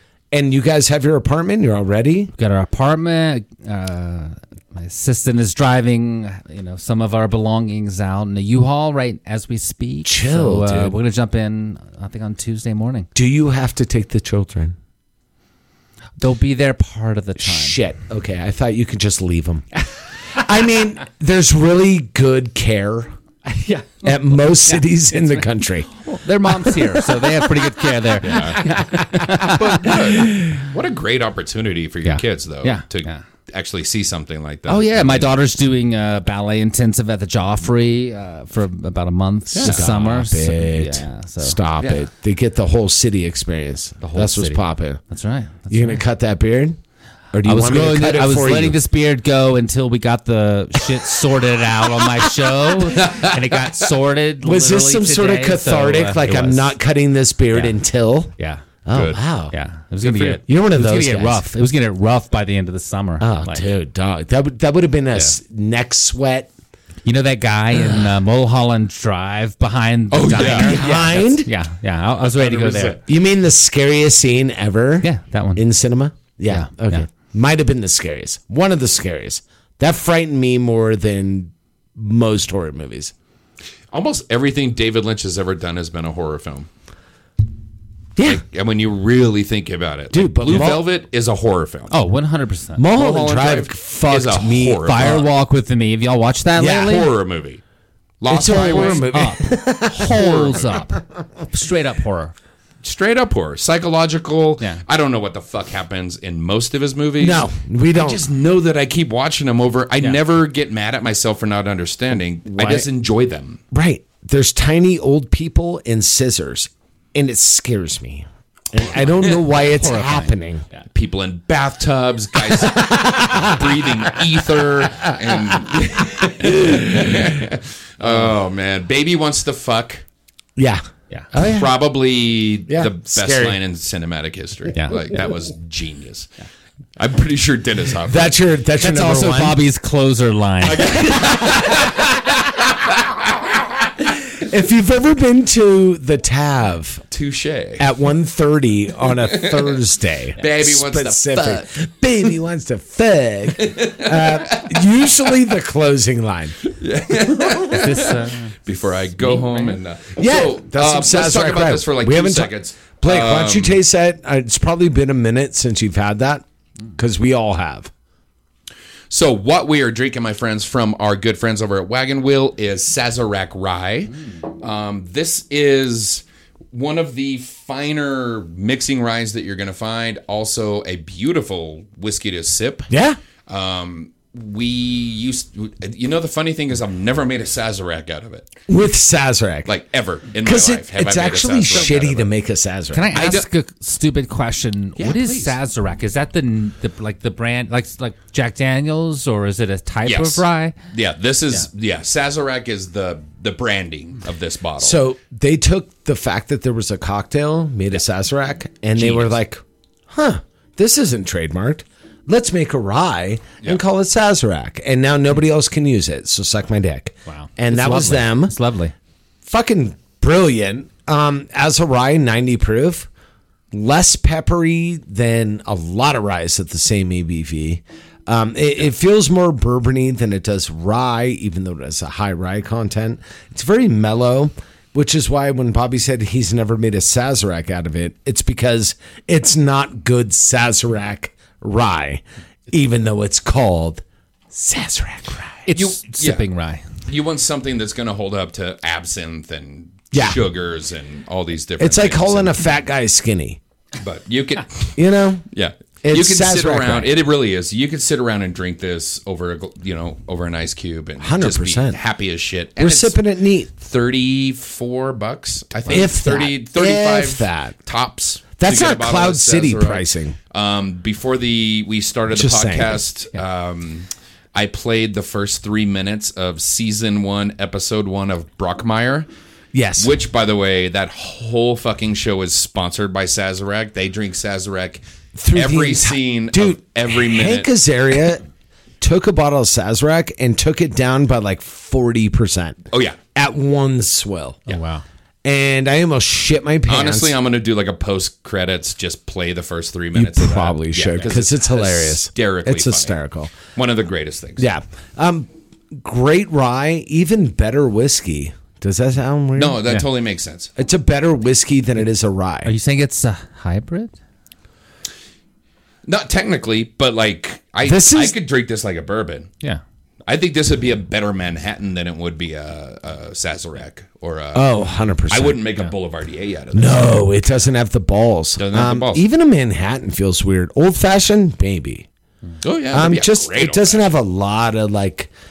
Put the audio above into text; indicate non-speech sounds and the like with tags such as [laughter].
and you guys have your apartment. You're all ready. got our apartment. Uh, my assistant is driving, you know, some of our belongings out in the U-Haul right as we speak. Chill, so, uh, dude. We're gonna jump in. I think on Tuesday morning. Do you have to take the children? They'll be there part of the time. Shit. Okay, I thought you could just leave them. [laughs] I mean, there's really good care [laughs] Yeah. at most cities in the country. Their mom's here, [laughs] so they have pretty good care there. What a great opportunity for your Yeah. kids, though. Yeah, To yeah. actually see something like that. Oh yeah, my daughter's doing uh, ballet intensive at the Joffrey uh, for about a month this summer. Stop So, it. yeah, so Stop it. They get the whole city experience. whole That's what's city. popping. that's right. That's You right. gonna cut that beard, or do you I was want me to going. cut it I was for letting you? this beard go until we got the shit sorted out on my [laughs] show, and it got sorted. Was this some literally sort of today, so, uh, cathartic? like it I'm was. not cutting this beard Yeah. until. Yeah. Oh Good. wow. Yeah. It was gonna for you. get. You're one of it was those Gonna guys. get rough. It was gonna get rough by the end of the summer. Oh, Like, dude, dog. That would that would have been a s- neck sweat You know that guy [sighs] in uh, Mulholland Drive behind the Oh, yeah. diner? behind. Yeah. Yeah. I, I was ready to go there. You mean the scariest scene ever? Yeah, that one. in cinema. Yeah. Yeah, okay. yeah. Might have been the scariest. One of the scariest. That frightened me more than most horror movies. Almost everything David Lynch has ever done has been a horror film. Yeah. And when you really think about it, Dude, like, but Blue Mul- Velvet is a horror film. Oh, 100%. Mulholland, Mulholland Drive, Drive is a fucked me. horror. Firewalk with me. Have y'all watched that Yeah. lately? horror movie. Lost Uh, It's a Highway. horror [laughs] movie. Up. Holes up. Straight up horror. Straight up horror. Psychological. Yeah. I don't know what the fuck happens in most of his movies. No, we I don't. just know that I keep watching them over. I never get mad at myself for not understanding. I just enjoy them. Right. There's tiny old people and scissors, and it scares me. And I don't know why it's happening. People in bathtubs, [laughs] guys breathing ether, and [laughs] oh man, baby wants to fuck. Yeah. Yeah. Oh, yeah. Probably Yeah. the best Scary. line in cinematic history. Yeah. like that was genius. I'm pretty sure Dennis Hopper. That's your that's, your That's number also one. Bobby's closer line. [laughs] If you've ever been to the Tav touche. at 1.30 on a Thursday, [laughs] Baby wants to fuck. Baby wants [laughs] to fuck. Uh, usually the closing line. Is this, uh, before I go home and uh, [laughs] Yeah, so, that's uh, some let's talk Sazerac about crab. this for like We two haven't ta- seconds. Blake, why don't you Um, taste that? Uh, It's probably been a minute since you've had that because we all have. So what we are drinking, my friends, from our good friends over at Wagon Wheel is Sazerac Rye. Mm. Um, this is one of the finer mixing ryes that you're going to find. Also, a beautiful whiskey to sip. Yeah. Um, we used, you know, the funny thing is, I've never made a Sazerac out of it, With Sazerac. like ever in my Because life. it, have I it's made a actually Sazerac out of shitty to it. make a Sazerac. can I I ask a stupid question? Yeah, what is please. Sazerac? Is that the, the like the brand like like Jack Daniels or is it a type Yes. of rye? Yeah, this is yeah. Sazerac is the the branding of this bottle. So they took the fact that there was a cocktail made a Sazerac, and they were like, "Huh, this isn't trademarked. Let's make a rye and call it Sazerac." And now nobody else can use it. So suck my dick. Wow. And It's that was lovely. them. It's lovely. Fucking brilliant. Um, as a rye, ninety proof, less peppery than a lot of ryes at the same ABV. Um, it, it feels more bourbony than it does rye, even though it has a high rye content. It's very mellow, which is why when Bobby said he's never made a Sazerac out of it, it's because it's not good Sazerac rye, even though it's called Sazerac rye. It's You- sipping yeah. rye. you want something that's going to hold up to absinthe and Yeah. sugars and all these different. It's like things. calling a fat guy skinny. but you can You know, [laughs] yeah. It's you can sit Sazerac, around. right? It really is. You could sit around and drink this over a gl- you know over an ice cube and just be 100%. happy as shit. And We're it's sipping it neat. thirty four bucks. I think If that. 30, 35 If that. tops. That's to get a not bottle Cloud of City Sazerac. pricing. Um, before the we started the Just saying. podcast, um, I played the first three minutes of season one, episode one of Brockmire. Yes. Which, by the way, that whole fucking show is sponsored by Sazerac. They drink Sazerac Through the every enti- scene, dude. of every minute. Hank Azaria took a bottle of Sazerac and took it down by like forty percent. oh yeah. at one swill. Oh, wow. And I almost shit my pants. Honestly, I'm gonna do like a post credits. Just play the first three minutes. of that. probably Yeah, should because it's hilarious. hysterically it's funny. hysterical. One of the greatest things. Yeah. Um, great rye, even better whiskey. Does that sound weird? No, that totally makes sense. It's a better whiskey than it is a rye. Are you saying it's a hybrid? Not technically, but like I, This I is- could drink this like a bourbon. Yeah. I think this would be a better Manhattan than it would be a, a Sazerac or a. oh, 100%. I wouldn't make a Boulevardier out of this. No, it doesn't have the balls. Um, Doesn't have the balls. Even a Manhattan feels weird. Old fashioned, maybe. Oh yeah, that'd Um, be a just great it doesn't old-fashioned. have a lot of like,